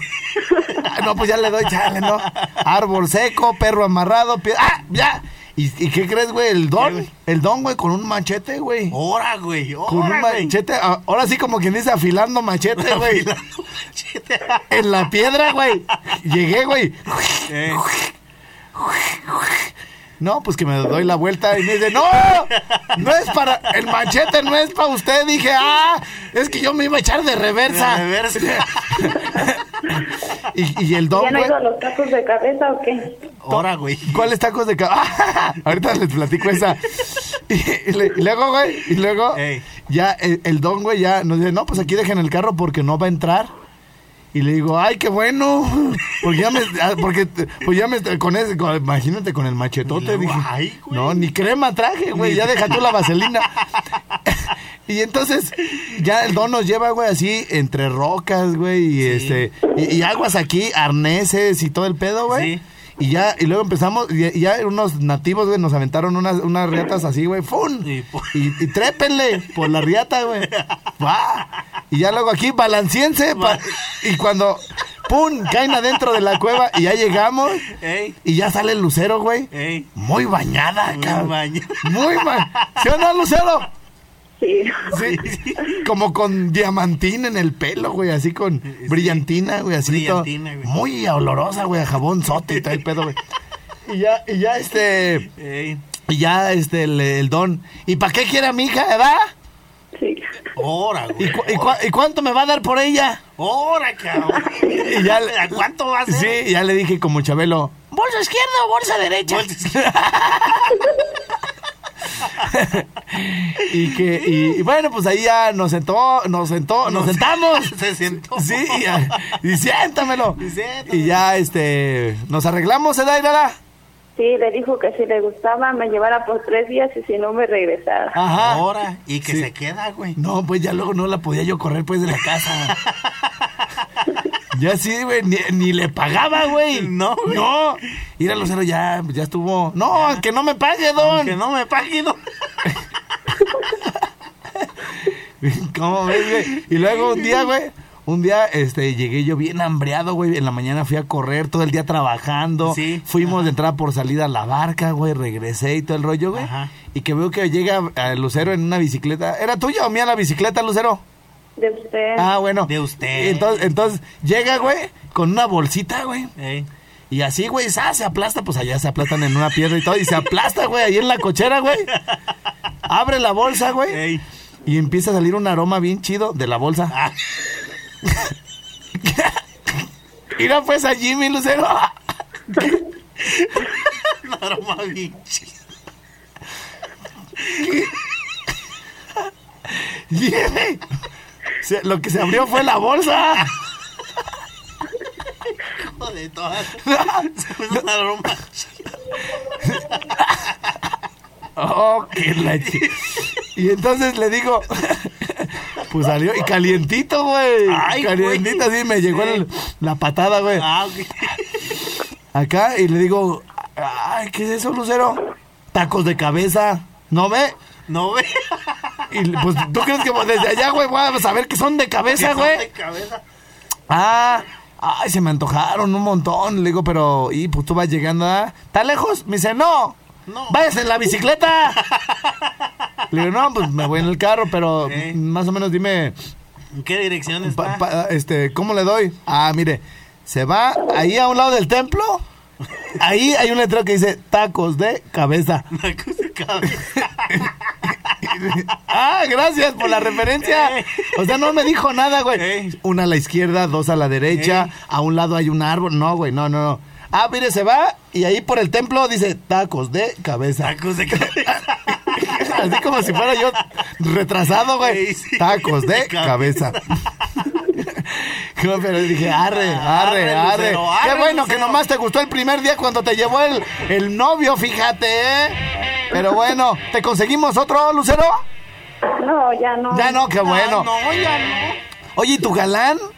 Ah, no, pues ya le doy chale, ¿no? Árbol seco, perro amarrado, pie- ¡Ah! ¡Ya! ¿Y, y qué crees, güey? El ¿Qué, don, güey? el don, güey, con un machete, güey. Ahora, güey. Ahora, Con un güey. machete, a- ahora sí como quien dice afilando machete, güey. Afilando machete. En la piedra, güey. Llegué, güey. Eh, No, pues que me doy la vuelta y me dice, no, no es para, el machete no es para usted. Dije, ah, es que yo me iba a echar de reversa. de reversa. Y, y el tengo. don, ¿Ya no ha güey, ido a los tacos de cabeza o qué? Ahora, güey. ¿Cuáles tacos de cabeza? ahorita les platico esa. Y, le- y luego, güey, y luego Ey. ya el, el don, güey, ya nos dice, no, pues aquí dejen el carro porque no va a entrar. Y le digo, ay, qué bueno, porque ya me, ah, porque, pues ya me, con ese, con- imagínate con el Y machetote, luego, dije, ay, güey. no, ni crema traje, güey, ya deja tú la vaselina. Y entonces ya el don nos lleva, güey, así entre rocas, güey, y este y, y aguas aquí, arneses y todo el pedo, güey. Sí. Y ya y luego empezamos y y ya unos nativos, güey, nos aventaron unas unas riatas así, güey, ¡fun! Sí, pues. Y, po- y trépenle por la riata, güey. ¡Va! Y ya luego aquí balanciense pa- y cuando pum, caen adentro de la cueva y ya llegamos Ey. y ya sale el lucero, güey. Ey. Muy bañada, Muy cabrón. bañada. Muy bañada. ¿Sí o no, Lucero? Sí. Sí, como con diamantín en el pelo, güey, así con brillantina, güey, así todo. Brillantina, güey. Muy olorosa, güey, a jabón sote y todo el pedo, güey. Y ya, y ya este, Ey. y ya este, el, el don. ¿Y para qué quiere a mi hija, verdad? Sí. Ahora, ¿Y, güey. cu- y cua- y cuánto me va a dar por ella? Ahora, cabrón. Y ya le- ¿A cuánto va a ser? Sí, y ya le dije como Chabelo, bolsa izquierda o bolsa derecha. y que, y, y bueno, pues ahí ya nos sentó, nos sentó, nos sentamos. Se sentó. Sí, y, ya- y siéntamelo. Y siéntamelo. Y ya, este, nos arreglamos, ¿eh, Dairala? Sí, le dijo que si le gustaba me llevara por tres días y si no me regresara. Ajá. Ahora. Y que Sí. se queda, güey. No, pues ya luego no la podía yo correr, pues, de la casa. ya sí, güey, ni, ni le pagaba, güey. No, güey. No. Ir a Lucero ya, ya estuvo. No, aunque no me pague, don. Que no me pague, no. ¿Cómo ves, güey? Y luego un día, güey, un día este, llegué yo bien hambreado, güey. En la mañana fui a correr, todo el día trabajando. Sí. Fuimos de entrada por salida a la barca, güey. Regresé y todo el rollo, güey. Ajá. Y que veo que llega eh, Lucero en una bicicleta. ¿Era tuya o mía la bicicleta, Lucero? De usted. Ah, bueno. De usted. Entonces, entonces llega, güey, con una bolsita, güey. Ey. Y así, güey, ¡za! se aplasta, pues allá se aplastan en una piedra y todo, y se aplasta, güey, ahí en la cochera, güey. Abre la bolsa, güey. Ey. Y empieza a salir un aroma bien chido de la bolsa. Ah, Mira pues a Jimmy Lucero. un aroma bien chido. Jimmy. Se- lo que se abrió fue la bolsa. de todas. Se puso un aroma chido. Oh, qué la chi- Y entonces le digo, pues salió y calientito, güey. Ay, calientito, güey. así me llegó el- la patada, güey. Ah, ok. Acá y le digo, ay, ¿qué es eso, Lucero? Tacos de cabeza. ¿No ve? No ve. Y pues, ¿tú crees que desde allá, güey, voy a saber que son de cabeza, güey? De cabeza. Ah, ay, se me antojaron un montón. Le digo, pero, y pues tú vas llegando a. ¿Está lejos? Me dice, no. No. Váyase en la bicicleta. Le digo, no, pues me voy en el carro, pero Sí. más o menos dime, ¿En qué dirección pa- está? pa- este, ¿cómo le doy? Ah, mire, se va ahí a un lado del templo. Ahí hay un letrero que dice tacos de cabeza. Una cosa de cabeza. Ah, gracias por la referencia. Ey. O sea, no me dijo nada, güey. Ey. Una a la izquierda, dos a la derecha, Ey. a un lado hay un árbol. No, güey, no, no, no. Ah, mire, se va y ahí por el templo dice tacos de cabeza. Tacos de cabeza. Así como si fuera yo retrasado, güey. Ey, sí. Tacos de De cabeza. cabeza. No, pero dije, arre, arre, Arre, arre. Lucero, Qué arre, bueno que Lucero. nomás te gustó el primer día cuando te llevó el, el novio, fíjate, ¿eh? Pero bueno, ¿te conseguimos otro, Lucero? No, ya no. Ya no, qué bueno. Ah, no, ya no. Oye, ¿y tu galán?